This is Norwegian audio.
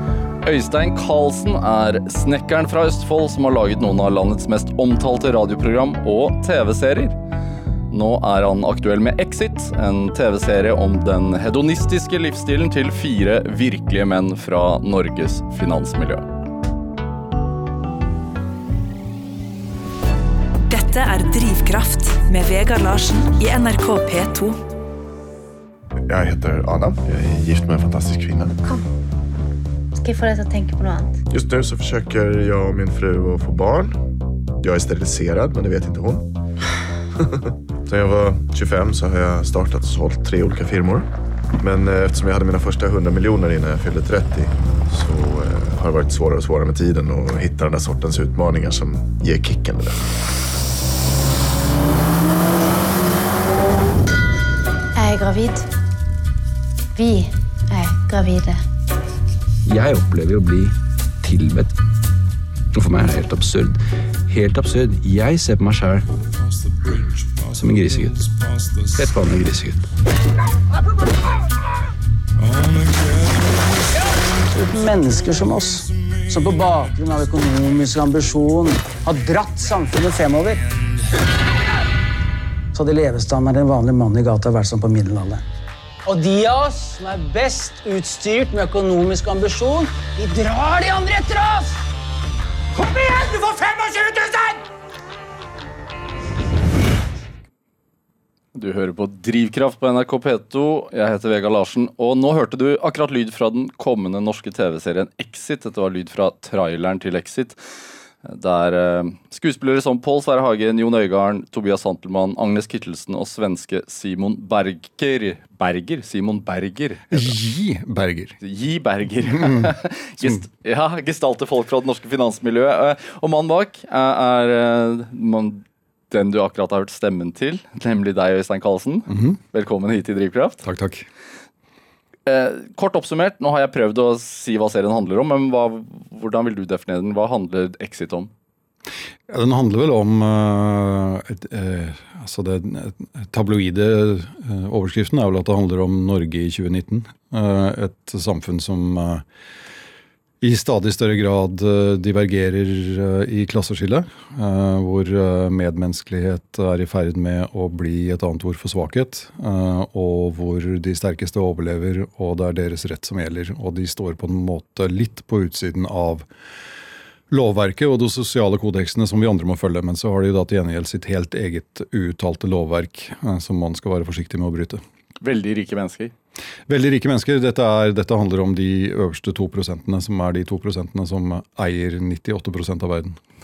Øystein Carlsen er snekkeren fra Østfold som har laget noen av landets mest omtalte radioprogram og TV-serier. Nå er han aktuell med Exit, en TV-serie om den hedonistiske livsstilen til fire virkelige menn fra Norges finansmiljø. Dette er Drivkraft med Vegard Larsen i NRK P2. Jeg heter Adam. Jeg er gift med en fantastisk kvinne. Kom. Skal jeg få deg til å tenke på noe annet? Just nu så forsøker jeg og min fru å få barn. Jeg er sterilisert, men det vet ikke hun. Da jeg var 25 så har jeg startet og sålt tre ulike firmaer. Men eh, eftersom jeg hadde mine første 100 miljoner innan jeg fyllde 30 så eh, har det vært svårare og svårare med tiden å finne den der sortens utfordringer som ger kicken. Det Jeg er gravid. Vi er gravide. Jeg opplever å bli tilbedt. Og for meg er det helt absurd. Helt absurd. Jeg ser på meg sjæl som en grisegutt. Helt vanlig grisegutt. Mennesker som oss, som på bakgrunn av økonomisk ambisjon har dratt samfunnet fremover. Så hadde levestandarden en vanlig mann i gata vært som på middelalder. Og de av oss som er best utstyrt med økonomisk ambisjon, de drar de andre etter oss! Kom igjen, du får 25 000! Du hører på Drivkraft på NRK P2. Jeg heter Vega Larsen, og nå hørte du akkurat lyd fra den kommende norske TV-serien Exit. Dette var lyd fra traileren til Exit. Der eh, skuespillere som Pål Sverre Hagen, Jon Øigarden, Tobias Santelmann, Agnes Kittelsen og svenske Simon Berger Berger? Simon Berger. Gi Berger. Gi Berger. Gest, ja, gestalter folk fra det norske finansmiljøet. Eh, Og mannen bak er, er eh, man, den du akkurat har hørt stemmen til, nemlig deg, Øystein Karlsen. Velkommen hit til Drivkraft. Takk, takk. Eh, kort oppsummert, nå har jeg prøvd å si hva serien handler om, men hva, hvordan vil du definere den? Hva handler Exit om? Ja, den handler vel om uh, et, uh, altså det tabloide uh, overskriften er vel at det handler om Norge i 2019. Eh, et samfunn som i stadig større grad eh, divergerer eh, i klasseskillet. eh, hvor medmenneskelighet er i ferd med å bli et annet ord for svakhet. og hvor de sterkeste overlever, og det er deres rett som gjelder. Og de står på en måte litt på utsiden av lovverket og de sosiale kodeksene som vi andre må følge. Men så har de jo da til gjengjeld sitt helt eget uuttalte lovverk som man skal være forsiktig med å bryte. Veldig rike mennesker. Veldig rike mennesker. Dette, er, dette handler om de øverste to prosentene, som er de to prosentene som eier 98% av verden.